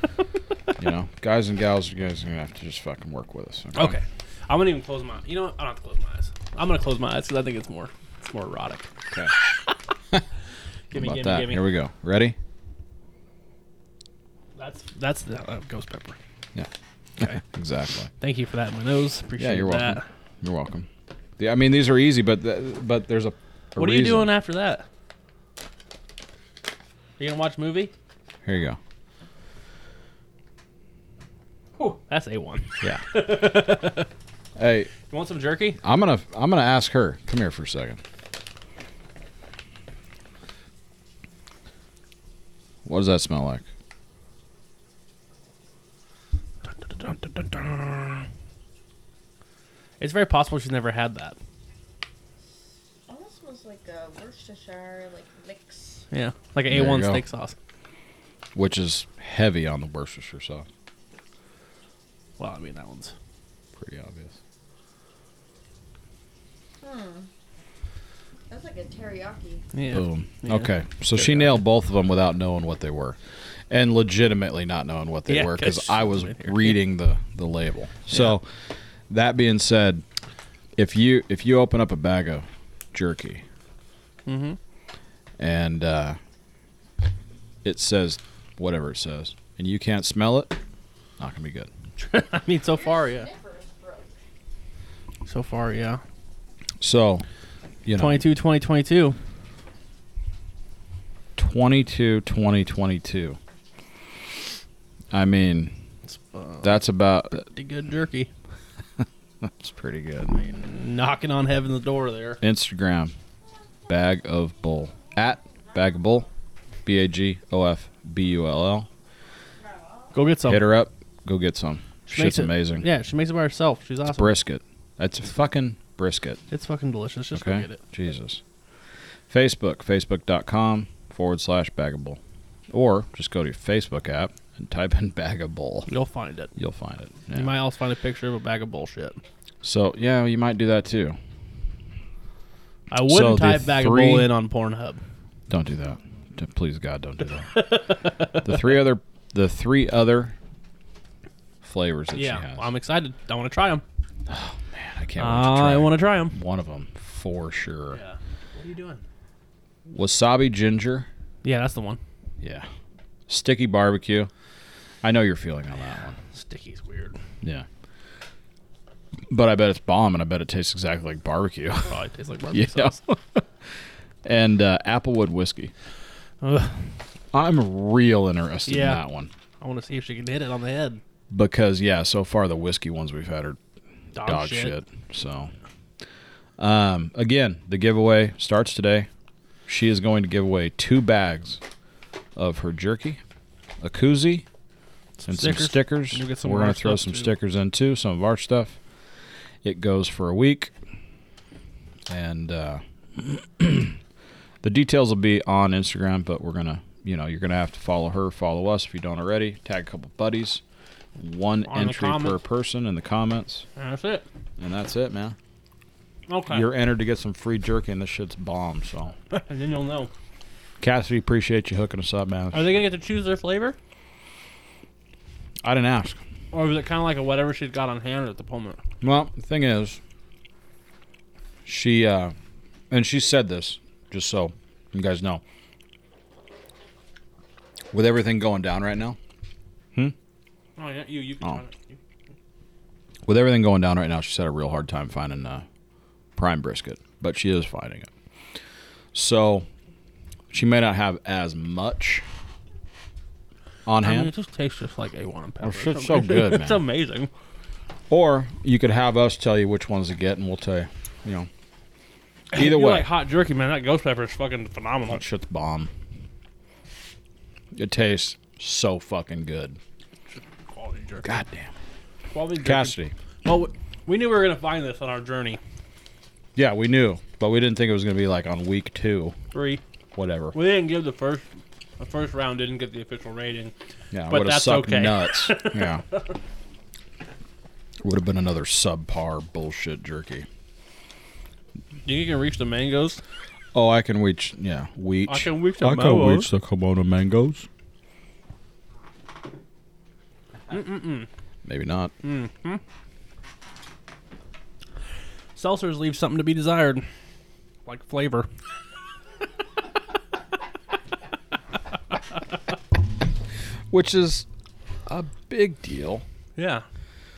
you know, guys and gals, you guys are gonna have to just fucking work with us. okay? I'm gonna even close my. You know, what? I don't have to close my eyes. I'm gonna close my eyes because I think it's more. It's more erotic. Okay. Give me, About give me, that. give me. Here we go. Ready? That's that's the uh, ghost pepper. Yeah. Okay. Exactly. Thank you for that, Minos. Appreciate Yeah, you're that. welcome. You're welcome. The, I mean, these are easy, but th- but there's a. a What are you reason. doing after that? You gonna watch a movie? Here you go. Whew, that's a one. You Yeah. hey, want some jerky? I'm gonna I'm gonna ask her. Come here for a second. What does that smell like? It's very possible she's never had that. Almost smells like a Worcestershire like mix. Yeah, like an There you A1 go. steak sauce. Which is heavy on the Worcestershire sauce. Well, I mean that one's. Pretty obvious. Hmm. That's like a teriyaki. Yeah. Boom. Yeah. Okay. So Good she guy. nailed both of them without knowing what they were, and legitimately not knowing what they Yeah, were because 'cause I was right here. reading the the label. So, that being said, if you if you open up a bag of jerky, Mm-hmm. and uh, it says whatever it says, and you can't smell it, not gonna be good. I mean, so far, yeah. Never is broke. So far, yeah. So, you know, 22, 20, 22. 22 20 22. I mean, It's uh, that's about pretty good jerky. that's pretty good. Knocking on heaven's door there. Instagram, Bag of Bull. At Bag of Bull, B A G O F B U L L. Go get some. Hit her up. Go get some. She makes Shit's it- amazing. Yeah, she makes it by herself. She's awesome. Brisket. That's fucking brisket. It's fucking delicious. Just go Okay. get it. Jesus. Facebook, facebook.com forward slash Bag of Bull. Or just go to your Facebook app and type in Bag of Bull. You'll find it. You'll find it. Yeah. You might also find a picture of a bag of bullshit. so, yeah, you might do that too. I wouldn't the type bag of bull three- in on Pornhub. Don't do that. D- Please God, don't do that. the three other the three other flavors that she Yeah, has. I'm excited. I want to try them. I can't wait to try I want to try them. one of them for sure. Yeah. What are you doing? Wasabi ginger. Yeah, that's the one. Yeah. Sticky barbecue. I know you're feeling on that one. Sticky's weird. Yeah. But I bet it's bomb and I bet it tastes exactly like barbecue. Probably tastes like barbecue you know? sauce. and uh, applewood whiskey. Ugh. I'm real interested Yeah. in that one I want to see if she can hit it on the head. because yeah, so far the whiskey ones we've had are Dog, dog shit. So, um, again, the giveaway starts today. She is going to give away two bags of her jerky, a koozie, and some stickers. You'll get some We're of going our to throw stuff, some too. stickers in too, some of our stuff. It goes for a week, and uh, the details will be on Instagram. But we're gonna, you know, you're gonna have to follow her, follow us if you don't already. Tag a couple buddies, one On the entry per comments. person in the comments, That's it. and that's it, man. Okay. You're entered to get some free jerky, and this shit's bomb. So, and then you'll know. Cassidy, appreciate you hooking us up, man. Are they gonna get to choose their flavor, I didn't ask. or is it kind of like a whatever she's got on hand at the moment? Well, the thing is, she uh, and she said this just so you guys know. With everything going down right now, Oh yeah, you you can Oh. try it. You- with everything going down right now, she's had a real hard time finding uh, prime brisket, but she is finding it. So she may not have as much on I hand. mean, it just tastes just like A1 and pepper. shit's so good, It's man. amazing. Or you could have us tell you which ones to get, and we'll tell you. You know, either You way, like hot jerky, man. That ghost pepper is fucking phenomenal. that shit's bomb. It tastes so fucking good. Quality jerky. Goddamn, Quality jerky. Cassidy. Well, we- we knew we were gonna find this on our journey. Yeah, we knew, but we didn't think it was gonna be like on week two, Three. whatever. We didn't give the first. The first round didn't get the official rating. Yeah, But would have that's sucked okay. nuts. Yeah, would have been another subpar bullshit jerky. Do you think you can reach the mangoes? Oh, I can reach. Yeah, weech. I can reach the I can mangoes. reach the Kelowna mangoes. Maybe not. Seltzers leave something to be desired, like flavor. which is a big deal Yeah.